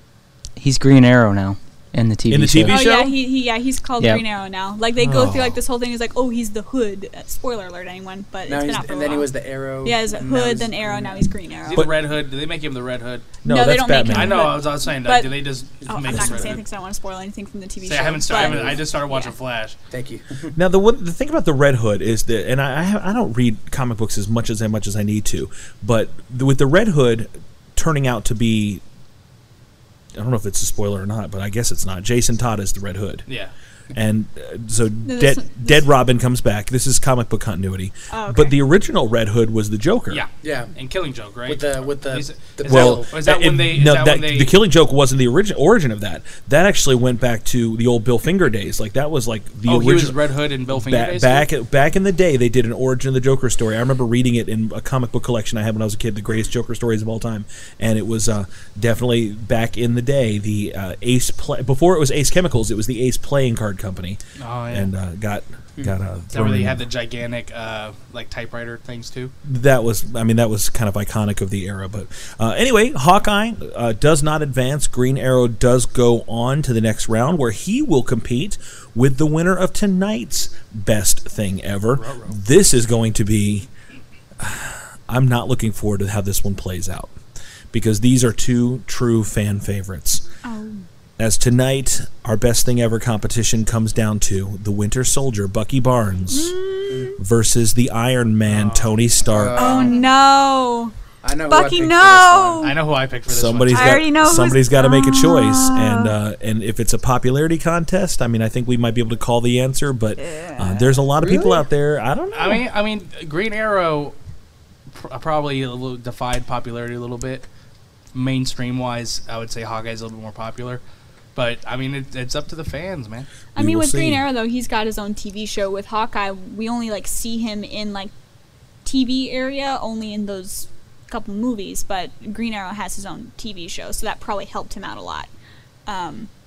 He's Green Arrow now in the TV In the show. TV Oh show? yeah, he, he yeah he's called Yeah. Green Arrow now. Like they go through like this whole thing. He's like, oh, he's the Hood. Uh, spoiler alert, anyone? But now it's been he's, out for and a then he while. was the arrow. yeah, he's and now Hood, he's- then Arrow, now he's Green Arrow. Is he the Red Hood? Did they make him the Red Hood? No, No, they that's don't make Batman. I him. know. But- I was, I was saying. but- did they just Oh, I'm not make gonna him Red say anything Hood? because I don't want to spoil anything from the TV Say, show. I haven't started. I, but- haven't- I just started watching Flash. Thank you. Now the one, the thing about the Red Hood is that, and I I, have, I don't read comic books as much as as much as I need to, but the, with the Red Hood turning out to be, I don't know if it's a spoiler or not, but I guess it's not. Jason Todd is the Red Hood. Yeah. and uh, so No, dead this one- Dead Robin comes back. This is comic book continuity, Oh, okay. but the original Red Hood was the Joker. Yeah. Yeah. And Killing Joke, right? With the- with the- Is, the is Well, that, or Oh, is that, when it- they? Is no, that, that- when they? the Killing Joke wasn't the origin origin of that. That actually went back to the old Bill Finger days. Like that was like the oh, he was original. Red Hood and Bill Finger. Ba- days? back back in the day, they did an origin of the Joker story. I remember reading it in a comic book collection I had when I was a kid, the greatest Joker stories of all time, and it was uh, definitely back in the day. The uh, Ace play- before it was Ace Chemicals, it was the Ace Playing Card Company, Oh yeah. Hmm. and uh, got got uh, is that where thrown they in. had the gigantic uh, like typewriter things too? that was I mean that was kind of iconic of the era. But uh, anyway, Hawkeye uh, does not advance. Green Arrow does go on to the next round where he will compete with the winner of tonight's best thing ever. This is going to be. I'm not looking forward to how this one plays out because these are two true fan favorites. Oh. As tonight, our best thing ever competition comes down to the Winter Soldier, Bucky Barnes, versus the Iron Man, Tony Stark. Mm. Oh no! Uh, I know. who I Bucky, picked for this no! I know who I picked for this Somebody's one. I got already know who's- somebody's got to make a choice, Ah. and uh, and if it's a popularity contest, I mean, I think we might be able to call the answer, but uh, there's a lot of people Really? out there. I don't know. I mean, I mean, Green Arrow pr- uh, probably a little defied popularity a little bit. Mainstream wise, I would say Hawkeye's a little bit more popular, but I mean, it, it's up to the fans, man. I We mean, will with Green see. Arrow though, he's got his own TV show. With Hawkeye, we only like see him in like TV area, only in those couple movies. But Green Arrow has his own TV show, so that probably helped him out a lot. Um,